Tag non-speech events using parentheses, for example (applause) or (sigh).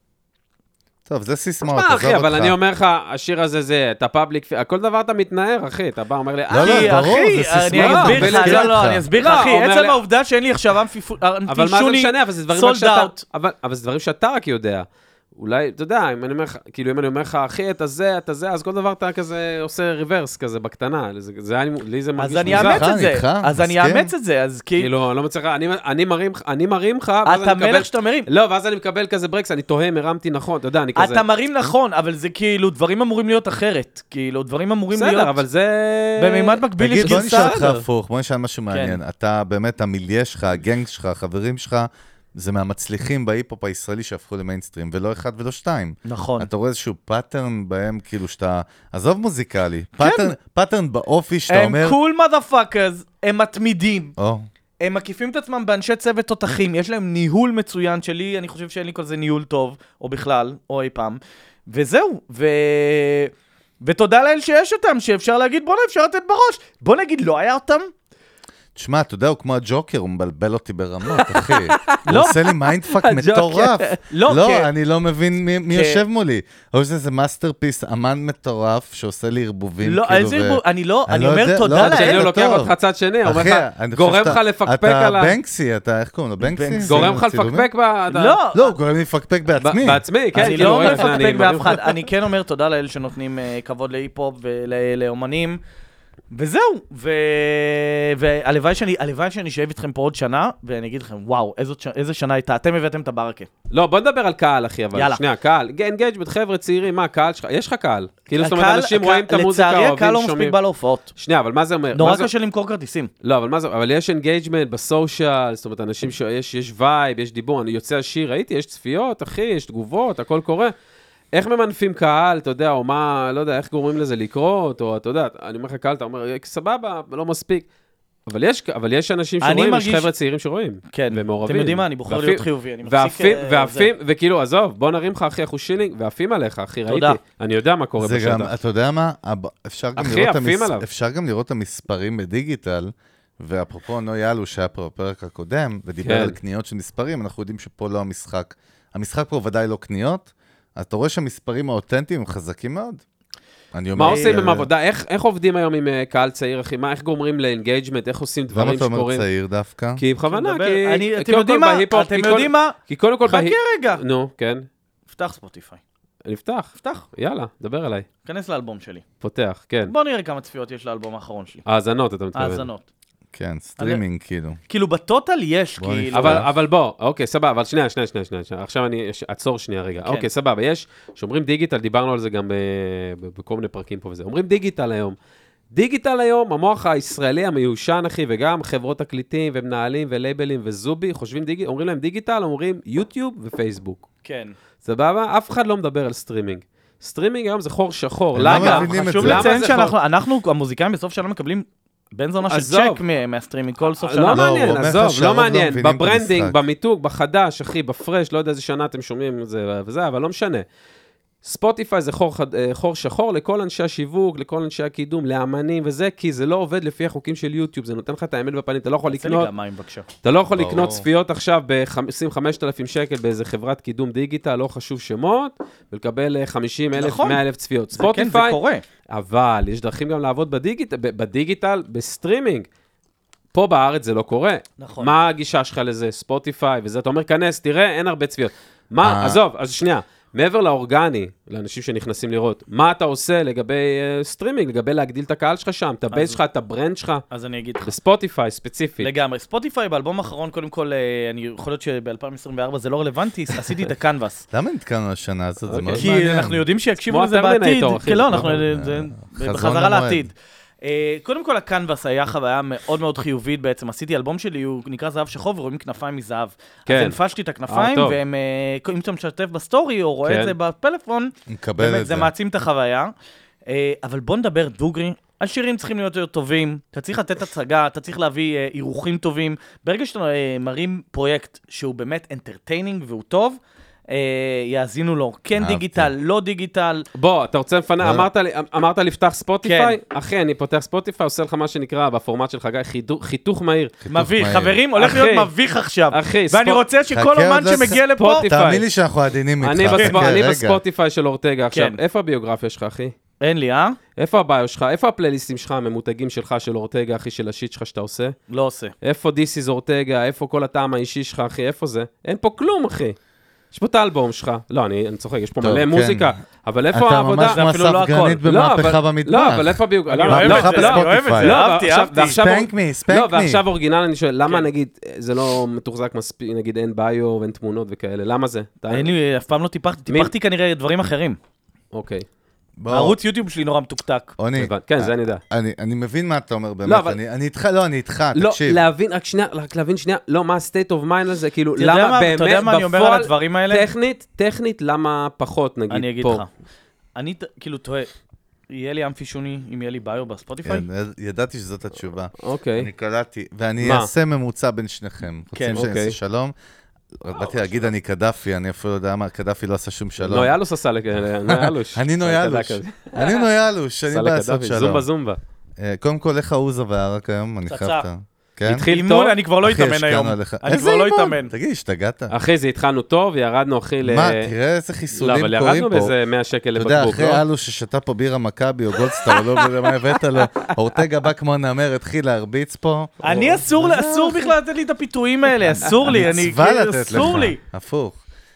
טוב, זה סיסמאות, מה, עזוב אה, אותך. אה, אחי, אבל אני אומר לך, השיר הזה זה, אתה פאבליק, כל דבר אתה מתנער, אחי, אתה בא, אומר לי, "אה, לא, אחי, כי, ברור, אחי, זה אני סיסמה, אסביר לך, בלעדי לא, לא, אותך. אני אסביר לך, לא, אחי, אומר עצם לי- העובדה שאין לי עכשיו אנטיפו- אבל מה זה אנטישוני, משנה, אבל זה דברים רק סולד שאתה... אאוט. אבל, אבל זה דברים שאתה רק יודע. אולי, אתה יודע, אם אני אומר לך, כאילו, אם אני אומר לך, אחי, אתה זה, אתה זה, אז כל דבר אתה כזה עושה ריברס כזה בקטנה. זה, זה, היה לי- לי זה מרגיש אז אני מוזר. אאמץ איתך, את זה, איתך, אז אני מסכים. אאמץ את זה, אז כאילו, כאילו, אני לא מצליח, אני, אני מרים לך, אני מרים לך, ואז אתה אני מקבל... מלך שאתה מרים. לא, ואז אני מקבל כזה ברקס, אני תוהה אם הרמתי נכון, אתה יודע, אני כזה... אתה מרים נכון, אבל זה כאילו, דברים אמורים להיות אחרת. כאילו, דברים אמורים להיות... בסדר, אבל זה... בממד מקביל יש תגיד, בוא נשאל גרסה. אותך הפוך, בוא נשאל משהו כן. מעניין. אתה באמת, המיליה שלך, הגנג שלך, החברים שלך, זה מהמצליחים בהיפ-הופ הישראלי שהפכו למיינסטרים, ולא אחד ולא שתיים. נכון. אתה רואה איזשהו פאטרן בהם, כאילו שאתה... עזוב מוזיקלי, פאטרן- פאטרן באופי שאתה כן. הם אומר... קול מודפאקרס, הם מתמידים, או, הם מקיפים את עצמם באנשי צוות תותחים, יש להם ניהול מצוין שלי, אני חושב שאין לי כל זה ניהול טוב, או בכלל, או אי פעם. וזהו, ו... ותודה לאל שיש אותם, שאפשר להגיד, בואנה, אפשר לתת בראש. בוא נגיד, לא היה אותם? תשמע, אתה יודע, הוא כמו הג'וקר, הוא מבלבל אותי ברמות, (laughs) אחי. הוא לא. עושה לי מיינדפאק הג'וקר. מטורף. לא, כן. לא, אני לא מבין מי- מי כן. יושב מולי. או שזה מאסטרפיס, אמן מטורף, שעושה לי ערבובים, לא, כאילו, איזה ו- ערבוב, אני לא, אני אני לא אומר יודע, תודה לא, כשאני זה לאל. לוקח טוב. אותך צד שני, אומר אחי, אני לך, חושב גורם שאתה- לך לפקפק על אתה ה... בנקסי, אתה, איך קוראים לו? בנקסי? גורם לך צילומים? לפקפק ב... אתה- לא, לא, הוא גורם לי לפקפק בעצמי. ב- בעצמי, כן. אני כאילו, לא רגע, אני מפקפק מרים באף לך. אחד, אני כן אומר תודה לאל שנותנים אה, כבוד להיפ-הופ ולאומנים, וזהו, ו- והלוואי שאני, הלוואי שאני אשב איתכם פה עוד שנה, ואני אגיד לכם, וואו, איזו ש- איזה שנה הייתה, אתם הבאתם את הברקה. לא, בוא נדבר על קהל, אחי, אבל יאללה. שנייה, קהל. אינגייג'מנט, חבר'ה צעירים, מה, קהל שלך? יש לך קהל. כאילו, זאת אומרת, הקהל- אנשים הקהל- רואים את המוזיקה, לצערי הקהל אוהבים, לא מספיק שומעים. בא להופעות. שנייה, אבל מה זה אומר? נורא מה זה- קשה למכור כרטיסים. לא, אבל מה זה, אבל יש אינגייג'מנט בסושיאל, זאת אומרת, אנשים שיש, יש וייב, יש דיבור, אני יוצא השיר, ראיתי, יש צפיות, אחי, יש תגובות, הכל קורה. איך ממנפים קהל, אתה יודע, או מה, לא יודע, איך גורמים לזה לקרות, או אתה יודע, אני אומר לך קהל, אתה אומר, סבבה, לא מספיק. אבל יש, אבל יש אנשים אני שרואים, יש מרגיש- חבר'ה צעירים שרואים. כן, ומעורבים. אתם יודעים מה, אני בוחר ואפים- להיות חיובי, אני מפסיק, ואפים, אה, ואפים, וכאילו, עזוב, בוא נרים לך, אחי, אחוז שילינג, ואפים עליך, אחי, ראיתי. תודה. אני יודע מה קורה זה גם, בשטח. אתה יודע מה? הב- אפשר גם אחי, לראות את עפים המס- עליו. אפשר גם לראות את המספרים בדיגיטל, ואפרופו נוי אלו שהיה פה בפרק הקודם, ודיבר כן. על קניות של מספרים, אנחנו יודעים שפה לא המשחק. המשחק פה ודאי לא קניות, אז אתה רואה שהמספרים האותנטיים הם חזקים מאוד. אני אומר... מה עושים עם אה, עבודה? איך, איך עובדים היום עם אה, קהל צעיר, אחי? מה, איך גורמים לאינגייג'מנט? איך עושים אה, למה דברים אתה אומר שקורים? צעיר דווקא? כי בכוונה, מדבר- כי... כן, אני- כי אתם קודם יודעים כל מה? בהיפ-הופ, אתם כי כל- יודעים מה? כי קודם כל... חכה בהיפ- רגע. נו, כן. פתח ספוטיפיי, נפתח. פתח, יאללה, דבר אליי. כנס לאלבום שלי. פותח, כן. בוא נראה כמה צפיות יש לאלבום האחרון שלי. האזנות, אתה מתכוון. האזנות. כן, סטרימינג כאילו. כאילו בטוטל יש, בוא כאילו. אבל, אבל בוא, אוקיי, סבבה, אבל שנייה, שנייה, שנייה, שנייה, שנייה. עכשיו אני אש- אעצור שנייה רגע. כן. אוקיי, סבבה, יש, שאומרים דיגיטל, דיברנו על זה גם ב- ב- בכל מיני פרקים פה וזה. אומרים דיגיטל היום. דיגיטל היום, המוח הישראלי המיושן, אחי, וגם חברות תקליטים ומנהלים ולייבלים וזובי, חושבים דיגיטל, אומרים להם דיגיטל, אומרים יוטיוב ופייסבוק. כן. סבבה? אף אחד לא מדבר על סטרימינג. סטרימינג היום זה חור שחור, הם לא למה? מבינים את חשוב זה. למה לציין זה שאנחנו, אנחנו, המוזיקאים בסוף שנה מקבלים בן זונה של עזוב. צ'ק מה- מהסטרימינג כל סוף לא שנה. לא, הוא מעניין, אומר לך עזוב, שהרוב לא לא מעניין. מבינים את בברנדינג, המשחק. במיתוג, בחדש, אחי, בפרש, לא יודע איזה שנה אתם שומעים את זה וזה, אבל לא משנה. ספוטיפיי זה חור, חד- אה, חור שחור לכל אנשי השיווק, לכל אנשי הקידום, לאמנים וזה, כי זה לא עובד לפי החוקים של יוטיוב, זה נותן לך את האמת בפנים, אתה לא יכול תעשה לי לקנות, גם מים בבקשה. אתה לא יכול ברור. לקנות צפיות עכשיו ב-25,000 שקל באיזה חברת קידום דיגיטל, לא חשוב שמות, ולקבל אה, 50,000, נכון. 100,000 צפיות. זה כן, זה ספוטיפיי, קורה. אבל יש דרכים גם לעבוד בדיגיטל, ב- בדיגיטל, בסטרימינג. פה בארץ זה לא קורה. נכון. מה הגישה שלך לזה? ספוטיפיי וזה, אתה אומר, כנס, תראה, אין הרבה צפיות. מה, אה. עזוב, אז שנייה, מעבר לאורגני, לאנשים שנכנסים לראות, מה אתה עושה לגבי אה, סטרימינג, לגבי להגדיל את הקהל שלך שם, את הבייס שלך, את הברנד שלך, אז אני אגיד לך. בספוטיפיי ספציפית. לגמרי. ספוטיפיי באלבום האחרון, קודם כל, אה, אני יכול להיות שב-2024 זה לא רלוונטי, עשיתי את הקנבאס. למה נתקענו לשנה הזאת? זה מאוד אוקיי. כי מעניין. אנחנו יודעים שיקשיבו כמו לזה הטרמינטור, אחי. בעתיד. נכון. אה, כן, לא, אנחנו... זה- חזון בחזרה למועד. לעתיד. אה, קודם כל, הקנבאס היה חוויה מאוד מאוד חיובית בעצם. עשיתי אלבום שלי, הוא נקרא זהב שחור ורואים כנפיים מזהב. כן. אז הנפשתי את הכנפיים, אה, טוב. והם, אה, אם אתה משתף בסטורי או רואה כן. את זה בפלאפון, נקבל את באמת, זה. זה מעצים את החוויה. אה, אבל בוא נדבר דוגרי. השירים צריכים להיות יותר טובים, אתה צריך לתת הצגה, אתה צריך להביא אה, אירוחים טובים. ברגע שאתה אה, מרים פרויקט שהוא באמת אנטרטיינינג והוא טוב, אה, יאזינו לו. כן אהבתי. דיגיטל, לא דיגיטל, בוא, אתה רוצה לפני, לא. אמרת לי- אמ-, אמרת לפתח ספוטיפיי? אחי, אני פותח ספוטיפיי, עושה לך מה שנקרא, בפורמט של חגי, חידו- חיתוך מהיר. מביך. מהיר. חברים, הולך אחי. להיות מביך עכשיו. אחי, ואני ספוט- רוצה שכל חכה, אומן עוד לא שמגיע לפה... ספוטיפיי. תאמין לי שאנחנו עדינים איתך. אני בספ- חכה, אני כן, רגע. בספוטיפיי של אורטגה עכשיו. כן. איפה הביוגרפיה שלך, אחי? אין לי, אה? איפה הביו שלך? איפה הפלייליסטים שלך, הממותגים שלך, של אורטגה, אחי, של השיט שלך שאתה עושה? לא עושה. איפה This is אורטגה? איפה כל הטעם האישי שלך, אחי? איפה זה? אין פה כלום, אחי. יש פה את האלבום שלך. לא, אני אני צוחק, יש פה טוב, מלא כן. מוזיקה. אבל איפה אתה העבודה? ממש כמו אפילו לא אסף הכל. גרנית לא, במהפכה אבל- במטבח. לא, אבל איפה ביוגרפיה? אני אוהב את זה, אני אוהב את זה, לא, אהבתי, ועכשיו- אהבתי. ועכשיו- ספנק מי, ספנק לא, מי. ועכשיו אורגינל, אני שואל, כן. למה נגיד אה, זה לא מתוחזק מספיק, נגיד אין ביו ואין תמונות וכאלה? למה זה? אתה- אין לי, אף פעם לא טיפחתי, מי- טיפחתי כנראה דברים אחרים. אוקיי. בוא, הערוץ יוטיוב שלי נורא מתוקתק. עוני, אה, הבנ- כן, זה אני יודע. אני אני מבין מה אתה אומר באמת. לא, אבל- אני אני איתך, לא, אני איתך, לא, תקשיב. להבין, רק שנייה, רק להבין שנייה, לא, מה ה-state of mind הזה, כאילו, אתה יודע למה מה- באמת, אתה יודע מה אני אומר על בפועל, הדברים האלה? טכנית, טכנית, למה פחות, נגיד, פה. אני אגיד לך. אני ת- כאילו תוהה, יהיה לי עם פישוני אם יהיה לי ביו בספוטיפיי? כן, ידעתי שזאת התשובה. אני אוקיי. קלטתי, ואני מה? אעשה ממוצע בין שניכם. כן, רוצים שאני אוקיי. אעשה שלום? באתי להגיד אני קדאפי, אני אפילו לא יודע מה, קדאפי לא עשה שום שלום. נויאלוס עשה אה, לכאלה, (laughs) נויאלוש. אני נויאלוש. כזה, כזה. אני נויאלוש, אני עשה בא לעשות לקדאפי, שלום. זומבה זומבה. אה, קודם כל, איך העוזה והערק היום? אני פצצה. חייב את ה... כן? התחיל טוב, אימון, אני כבר לא אחי, אתאמן השקענו היום. עליך. אני איזה כבר לא אימון? אתאמן. תגיד, השתגעת? אחרי זה התחלנו טוב, ירדנו אחי ל... מה, תראה איזה לא, חיסולים אבל קורים ירדנו פה. באיזה 100 שקל אתה יודע, לבקבוק, אחרי לא? הלו ששתה פה בירה מכבי או גולדסטאר, לא יודע מה הבאת (laughs) לו, אורטגה בא כמו נמר, התחיל להרביץ פה. אני אסור, לי- אסור בכלל לתת לי את הפיתויים האלה, אסור לי, אני, מצווה כאילו, לתת לך. אסור לי. הפוך.